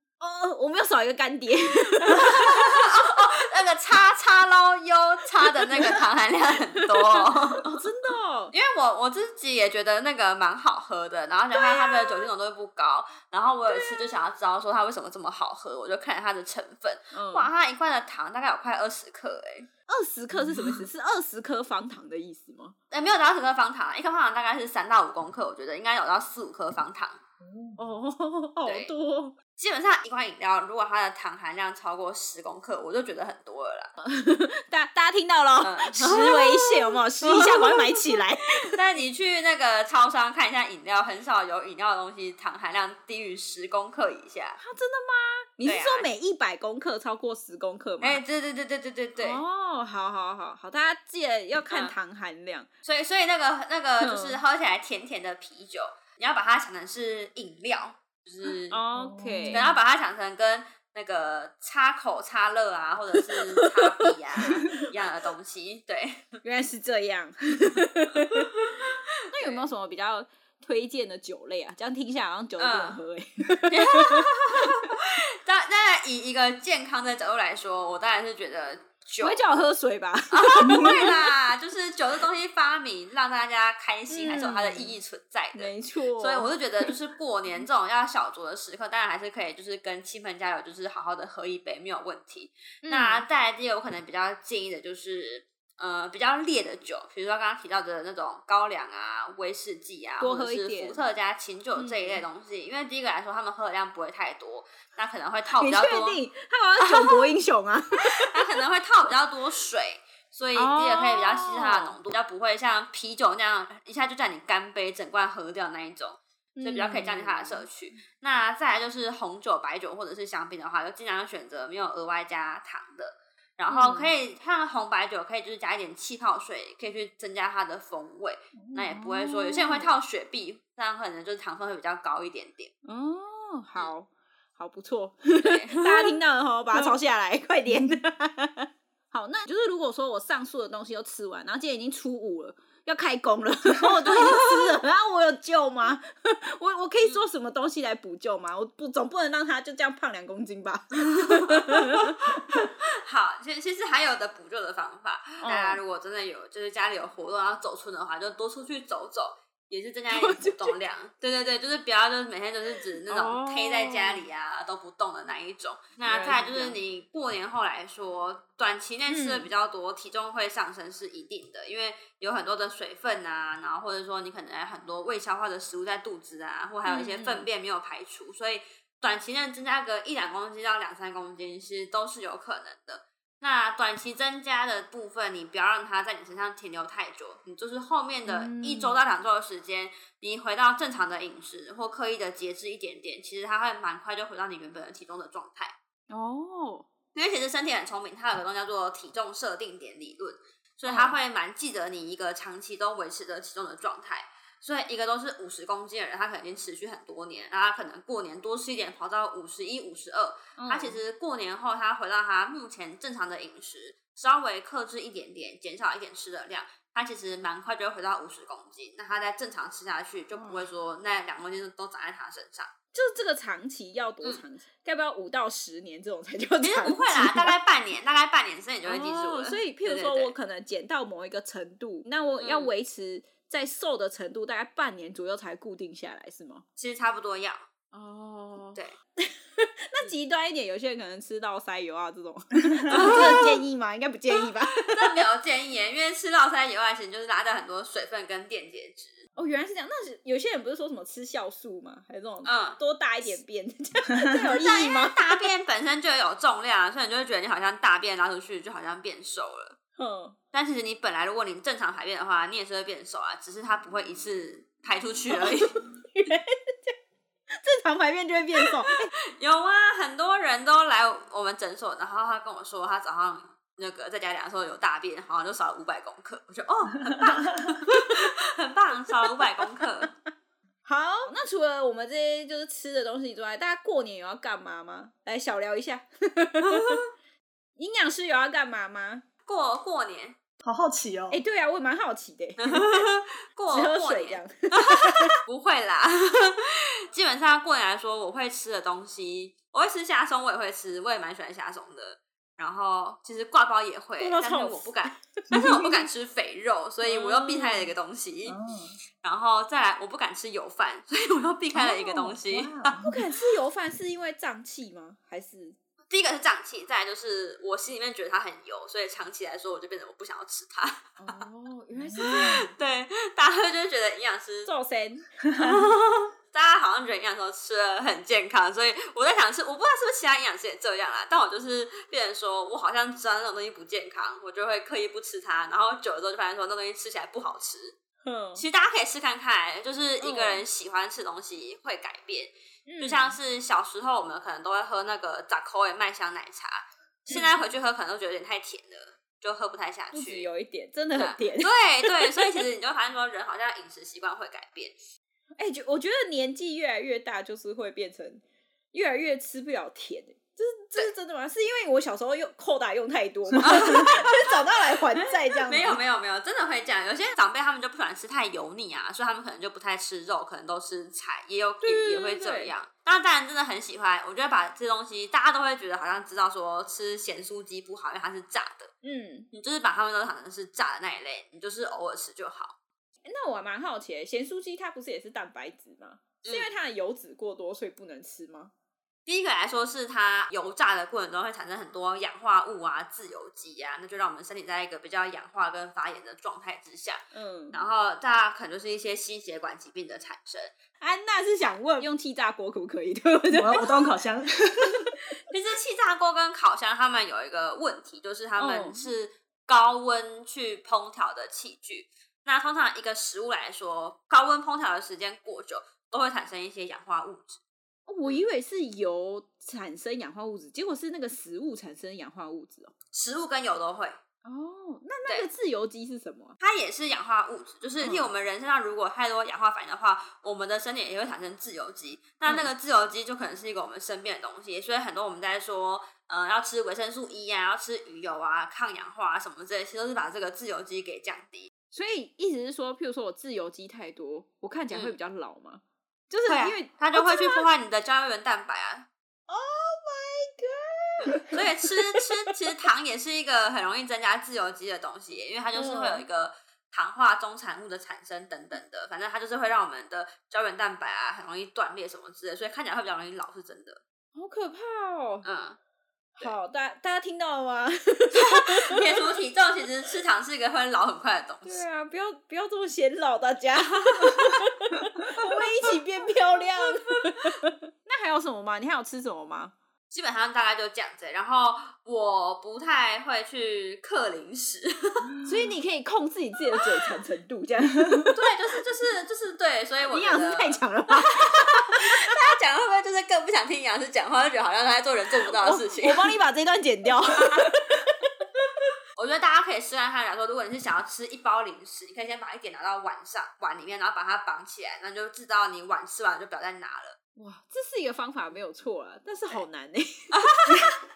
哦，我们又少一个干爹， 那个叉叉捞优叉的那个糖含量很多哦、哦，真的、 哦。因为我我自己也觉得那个蛮好喝的，然后啊加上它的酒精浓度又不高，然后我有一次就想要知道说它为什么这么好喝，我就看了它的成分，嗯哇，，它一罐的糖大概有快二十克哎、二十克是什么意思？是二十颗方糖的意思吗？哎，没有达到十颗方糖啊，一颗方糖大概是三到五公克，我觉得应该有到四五颗方糖。哦，好多哦。基本上一罐饮料，如果它的糖含量超过十公克，我就觉得很多了啦。大大家听到了哦，嗯十为一线，有没有？十一 下，赶快买起来。 但你去那个超商看一下饮料，很少有饮料的东西糖含量低于十公克以下。啊，真的吗？你是对啊说每一百公克超过十公克吗？哎、对对对对对对对，哦，好好好好，大家记得要看嗯糖含量。所以所以那个那个嗯就是喝起来甜甜的啤酒，你要把它想成是饮料，就是可嗯 OK，能要把它想成跟那个插口插乐啊，或者是插笔啊一样的东西。对，原来是这 样。那有没有什么比较推荐的酒类啊？这样听下来好像酒都不嗯能喝哎、当当然以一个健康的角度来说，我当然是觉得不酒啊会叫我喝水吧？ 不会啦，就是酒这东西发明让大家开心，还是有它的意义存在的。嗯没错，所以我 就觉得，就是过年这种要小酌的时刻，当然还是可以，就是跟亲朋加友，嗯就是好好的喝一杯没有问题。那再来第二个，我可能比较建议的就是呃比较烈的酒，比如说刚刚提到的那种高粱啊、威士忌啊，多或喝者是一点嗯伏特加、琴酒这一类东西。因为第一个来说，他们喝的量不会太多，那可能会套 比你较确多，定他好像九国英雄啊？它可能会套比较多水，所以第一个可以比较稀释它的哦浓度，比较不会像啤酒那样一下就叫你干杯整罐喝掉那一种，所以比较可以降低它的摄取。那再来就是红酒、白酒或者是香槟的话，就尽量选择没有额外加糖的。然后可以像红白酒，可以就是加一点气泡水，可以去增加它的风味。那也不会说有些人会套雪碧，这样可能就是糖分会比较高一点点。哦，好好不错， 嗯对，大家听到了哈，把它抄下来，快 点。好，那就是如果说我上述的东西都吃完，然后今天已经初五了，要开工 了，然后我都已经吃了，然后我有救吗？ 我我可以做什么东西来补救吗？我不总不能让他就这样胖两公斤吧？ 好，其其实还有的补救的方法，哦大家如果真的有就是家里有活动要走村的话，就多出去走走，也是增加一点活动量。对对对，就是不要就是每天都是指那种哦贴在家里啊、都不动的那一种。那原来再来是这就是样嗯你过年后来说，短期内吃的比较多，体重会上升是一定的，因为有很多的水分啊，然后或者说你可能还有很多未消化的食物在肚子啊，或还有一些嗯嗯粪便没有排除，所以短期内增加个一两公斤到两三公斤是都是有可能的。那短期增加的部分，你不要让它在你身上停留太久，你就是后面的一嗯周到两周的时间，你回到正常的饮食或刻意的节制一点点，其实它会蛮快就回到你原本的体重的状态。哦，因为其实身体很聪明，它有个东西叫做体重设定点理论，所以它嗯会蛮记得你一个长期都维持着体重的状态。所以一个都是五十公斤的人，他可能已经持续很多年，然后他可能过年多吃一点，跑到五十一、五十二，嗯他其实过年后，他回到他目前正常的饮食，稍微克制一点点，减少一点吃的量，他其实蛮快就会回到五十公斤。那他再正常吃下去，就不会说那两公斤都长在他身上。就是这个长期要多长期？该不要五到十年这种才叫长其期实吧？不会啦，大概半年，大概半年之内你就会记住了。哦。所以，譬如 对说对对我可能减到某一个程度，那我要嗯维持在瘦的程度，大概半年左右才固定下来，是吗？其实差不多要。哦，对。 那极端一点，有些人可能吃到塞油啊这种， 这这建议吗？应该不建议吧？这没有建议耶，因为吃到三以外，其实就是拉掉很多水分跟电解质。哦，原来是这样。那是有些人不是说什么吃酵素吗？还是这种嗯多大一点 便， 这样这有意义吗？大便本身就有重量啊，所以你就会觉得你好像大便拉出去就好像变瘦了。嗯，但其实你本来如果你正常排便的话，你也是会变瘦啊，只是它不会一次排出去而已。 正常排便就会变瘦。有啊，很多人都来我们诊所，然后他跟我说他早上那个在家里的时候有大便，好像就少了五百公克。我觉得哦，很棒， 很棒，少了五百公克。好，那除了我们这些就是吃的东西之外，大家过年有要干嘛吗？来小聊一 下。 营养师有要干嘛吗？过过年，好好奇哦哎、。对啊，我也蛮好奇的欸，过 只喝过欸水年这样。不会啦， 基本上过年来说，我会吃的东西，我会吃虾松，我也会吃，我也蛮喜欢虾松的。然后其实挂包也会，挂包但是超好我不敢， 但是我不敢吃肥肉，所以我又避开了一个东西。嗯然后再来，我不敢吃油饭，所以我又避开了一个东西。哦哇 不敢吃油饭是因为胀气吗？还是第一个是胀气，再来就是我心里面觉得它很油，所以长期来说，我就变得我不想要吃它。 哦，原来是这 样。对，大家就觉得营养师瘦身，大家好像觉得营养师都吃的很健康，所以我在想是，我不知道是不是其他营养师也这样啦，但我就是变成说我好像知道那种东西不健康，我就会刻意不吃它，然后久了之后就发现说那东西吃起来不好吃。嗯其实大家可以试看看，就是一个人喜欢吃的东西会改变，嗯就像是小时候我们可能都会喝那个扎口味麦香奶茶，嗯现在回去喝可能都觉得有点太甜了，就喝不太下不止嗯去。有一点，真的很甜。对啊对，所以其实你就会发现说，人好像饮食习惯会改变。哎、就我觉得年纪越来越大，就是会变成越来越吃不了甜、欸。这是这是真的吗？是因为我小时候用扣打用太多吗？就是长大来还债这样吗？没有没有没有，真的会这样。有些长辈他们就不喜欢吃太油腻啊，所以他们可能就不太吃肉，可能都吃菜，也有对对也也对会这对样。那当然真的很喜欢，我觉得把这东西大家都会觉得好像知道说吃咸酥鸡不好，因为它是炸的， 嗯，你就是把它们都想成是炸的那一类，你就是偶尔吃就好。欸那我还蛮好奇嗯的，咸酥鸡它不是也是蛋白质吗？是因为它的油脂过多，所以不能吃吗？第一个来说是它油炸的过程中会产生很多氧化物啊、自由基啊，那就让我们身体在一个比较氧化跟发炎的状态之下，嗯，然后大家可能就是一些心血管疾病的产生。安娜啊是想问，用气炸锅可不可以？ 对不对？我我动烤箱， 其实气炸锅跟烤箱他们有一个问题，就是他哦们是高温去烹调的器具。那通常一个食物来说，高温烹调的时间过久，都会产生一些氧化物质。哦我以为是油产生氧化物质，结果是那个食物产生氧化物质哦。食物跟油都会，哦，那那个自由基是什么啊？它也是氧化物质，就是嗯例如我们人身上如果太多氧化反应的话，我们的身体也会产生自由基。那那个自由基就可能是一个我们身边的东西，所以很多我们在说，呃，要吃维生素 E 啊，要吃鱼油啊，抗氧化啊什么这些，其实都是把这个自由基给降低。所以意思是说，譬如说我自由基太多，我看起来会嗯比较老吗？就是 对啊因为它就哦会真去的破坏你的胶原蛋白啊。所以吃吃其实糖也是一个很容易增加自由基的东西，因为它就是会有一个糖化中产物的产生等等的，反正它就是会让我们的胶原蛋白啊很容易断裂什么之类，所以看起来会比较容易老，是真的。好可怕哦！嗯，对好，大大家听到了 吗？撇除体重，其实吃糖是一个会老很快的东对西。啊，不要不要这么显老，大 家，我们一起变漂亮。 那还有什么吗？你还有吃什么吗？基本上大概就这样子、然后我不太会去克零食。 所以你可以控制你自己的嘴馋程度，这样 对，就是就是就是对，所以我营觉养师得太强了吧？他讲会不会就是更不想听营养师讲话，就觉得好像他在做人做不到的事情哦我？帮你把这段剪掉。我觉得大家可以试看看，然后如果你是想要吃一包零食，你可以先把一点拿到碗上碗里面，然后把它绑起来，那就知道你碗吃完就不要再拿了。 哇，这是一个方法没有错啦，但是好难欸呢、